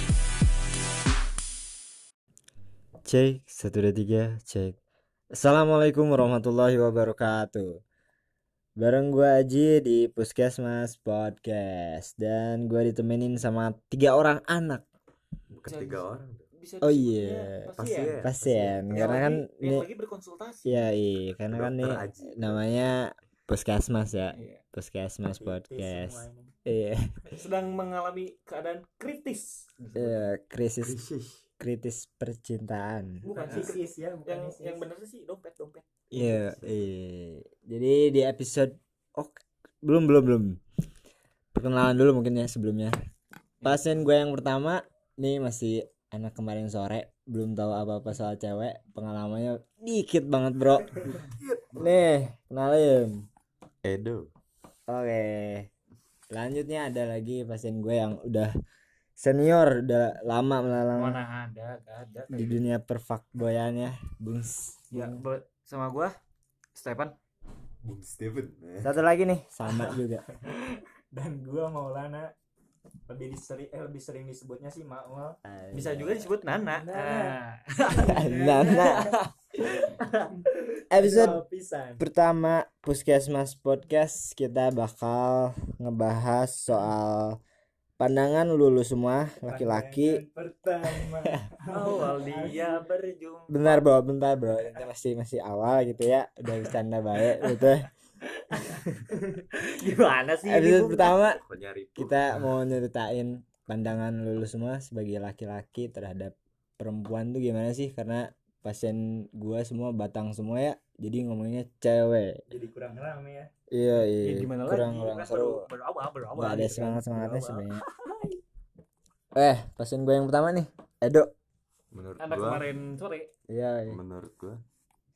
Cek satu dua tiga cek. Assalamualaikum warahmatullahi wabarakatuh. Bareng gua Aji di Puskesmas Podcast dan gua ditemenin sama tiga orang anak. Bukan tiga orang. Bisa Oh iya, pasien. Pasien. pasien. Yang Karena kan lagi, nih, lagi berkonsultasi. ya iya, karena kan nih namanya Puskesmas ya, Iya. Puskesmas Podcast. Iya, Sedang mengalami keadaan kritis. iya, krisis Krisis. kritis percintaan. Bukan sih kritis ya yang yang bener sih dompet dompet. Iya, iya. Jadi di episode oh belum belum belum. Perkenalan dulu mungkin ya sebelumnya. Pasien gue yang pertama nih masih anak kemarin sore belum tahu apa-apa soal cewek pengalamannya dikit banget bro. Nih kenalin. Edo. oke lanjutnya ada lagi pasien gue yang udah senior udah lama melalang Mana ada, ada. di dunia perfakboyan ya bungs Ya, sama gua Stefan. Bung Steven. satu lagi nih. Sama juga. Dan gua Maulana lebih sering eh, lebih sering disebutnya sih Maul Bisa juga disebut Nana. Nana. Ah. Nana. Episode pertama Puskesmas Podcast kita bakal ngebahas soal pandangan lulu semua laki-laki. Pertama. Awal dia berjumpa. bentar bro. Bentar bro. Ini masih masih awal gitu ya. Udah bercanda baik gitu Gimana sih? ini, episode pertama kita mau nyeritain pandangan lulu semua sebagai laki-laki terhadap perempuan tuh gimana sih? Karena pasien gua semua batang semua ya jadi ngomongnya cewek. Jadi kurang rame ya. Iya Ya, iya. gimana kurang lagi? kurang Kan seru. baru- baru awal, baru awal nggak ada gitu. semangat semangatnya sebenarnya. Eh pasien gue yang pertama nih Edo. Menurut Anak gua, kemarin sore. iya iya. menurut gua